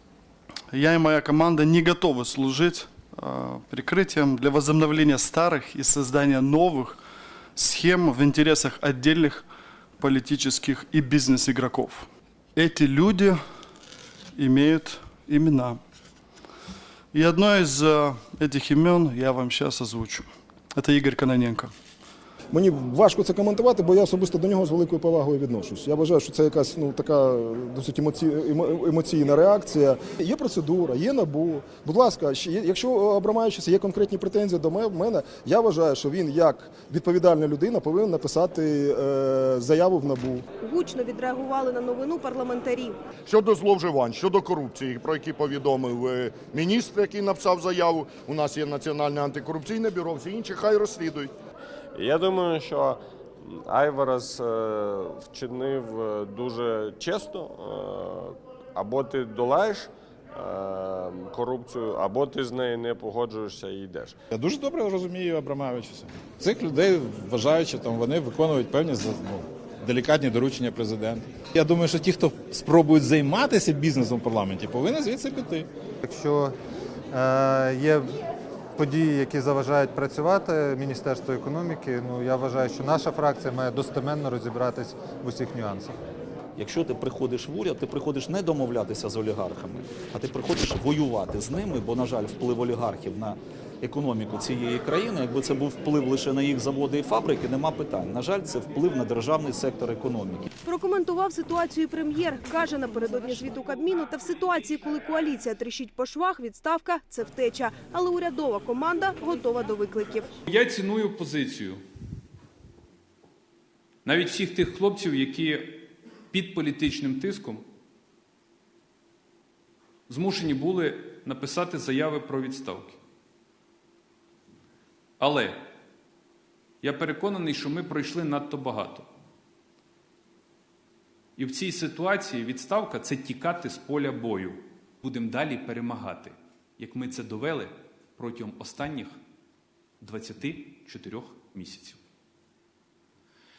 Я і моя команда не готові служити е, прикриттям для возобновлення старих і створення нових схем в інтересах віддільних политических и бизнес-игроков. Эти люди имеют имена. И одно из э, этих имен я вам сейчас озвучу. Это Игорь Кононенко. Мені важко це коментувати, бо я особисто до нього з великою повагою відношусь. Я вважаю, що це якась ну така досить емоці... емоційна реакція. Є процедура, є набу. Будь ласка, якщо у Абрамавичуса є конкретні претензії до ме- мене, я вважаю, що він як відповідальна людина повинен написати е, заяву в набу. Гучно відреагували на новину парламентарі. Щодо зловживань, щодо корупції, про які повідомив е, міністр, який написав заяву. У нас є Національне антикорупційне бюро, всі інші хай розслідують. І Я думаю, що Айварас е, вчинив е, дуже чесно. Е, Або ти долаєш корупцію, або ти з нею не погоджуєшся і йдеш. Я дуже добре розумію Абрамавичуса. Цих людей вважають, що там вони виконують певні ну, делікатні доручення президента. Я думаю, що ті, хто спробують займатися бізнесом в парламенті, повинні звідси піти. Якщо е, є події, які заважають працювати Міністерству економіки, ну я вважаю, що наша фракція має достеменно розібратись в усіх нюансах. Якщо ти приходиш в уряд, ти приходиш не домовлятися з олігархами, а ти приходиш воювати з ними, бо, на жаль, вплив олігархів на економіку цієї країни, якби це був вплив лише на їх заводи і фабрики, нема питань. На жаль, це вплив на державний сектор економіки. Прокоментував ситуацію прем'єр. Каже, напередодні звіту Кабміну та в ситуації, коли коаліція тріщить по швах, відставка – це втеча. Але урядова команда готова до викликів. Я ціную позицію навіть всіх тих хлопців, які під політичним тиском змушені були написати заяви про відставки. Але я переконаний, що ми пройшли надто багато. І в цій ситуації відставка це тікати з поля бою. Будемо далі перемагати, як ми це довели протягом останніх 24 місяців.